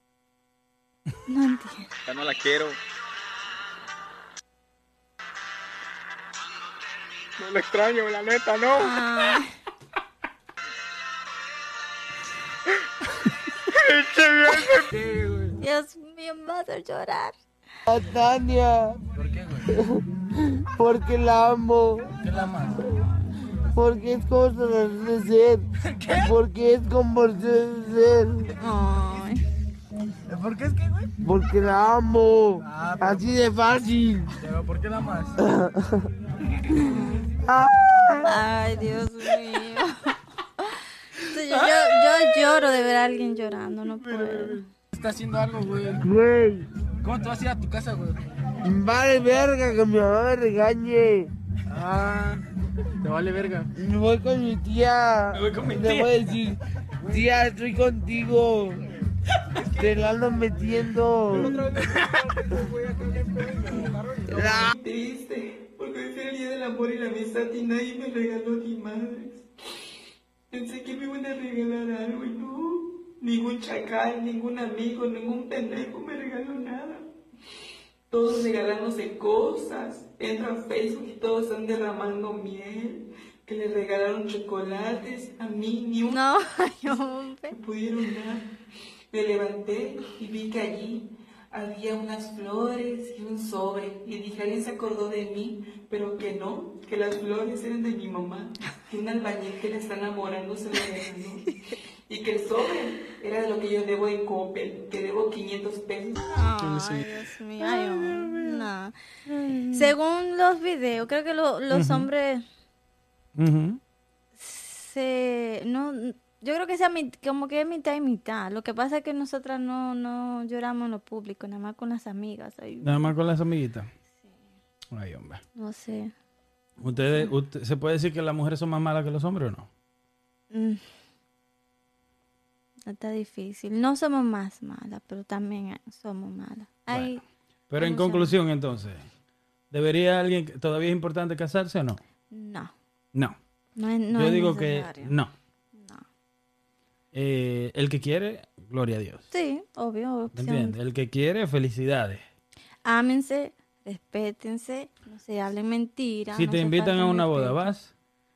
No entiendo. ya no la quiero. No la extraño, la neta, no. Ah, Dios mío, me va a hacer llorar. Tania. Porque la amo. Porque es como se debe ser. Porque es como se debe ser. Ay, Porque la amo. Ah, Así de fácil. ay, Dios mío. Entonces, Yo, yo- yo lloro de ver a alguien llorando, no puedo. Está haciendo algo, güey. Güey. ¿Cómo te vas a ir a tu casa, güey? Vale verga que mi mamá me regañe. Ah, te vale verga. Me voy con mi tía. voy con mi Le tía. voy a decir, tía, estoy contigo. Te la ando metiendo. triste, porque hoy fue el día del amor y la amistad y nadie me regaló ni madres. Pensé que me iban a regalar algo y no. Ningún chacal, ningún amigo, ningún pendejo me regaló nada. Todos regalándose cosas. Entro a Facebook y todos están derramando miel. Que le regalaron chocolates. A mí ni un No, ay, hombre. no pudieron dar. Me levanté y vi que allí había unas flores y un sobre. Y dije, alguien se acordó de mí, pero que no, que las flores eran de mi mamá. Y un albañil que le está enamorando se lo regaló. Y que el sobre era de lo que yo debo en Coppel, que debo 500 pesos. Ah. Ay, Dios mío, ay, hombre. No. Según los videos, creo que lo- los hombres Ujú. se no yo creo que sea mi- como que es mitad y mitad lo que pasa es que nosotras no no lloramos en lo público nada más con las amigas ay, Nada más con las amiguitas. Ay, hombre. no sé ¿Ustedes, usted- ¿Se puede decir que las mujeres son más malas que los hombres o no? Mm. está difícil no somos más malas pero también eh, somos malas ay Pero en Vamos a ver. conclusión, entonces, ¿debería alguien, todavía es importante casarse o no? no No. no es, no Yo es digo que necesario. no. No. Eh, el que quiere, gloria a Dios. sí obvio ¿Me opción. entiendes? El que quiere, felicidades. ámense respétense no se hablen mentiras si no te se invitan a falten una boda, respeto. ¿vas?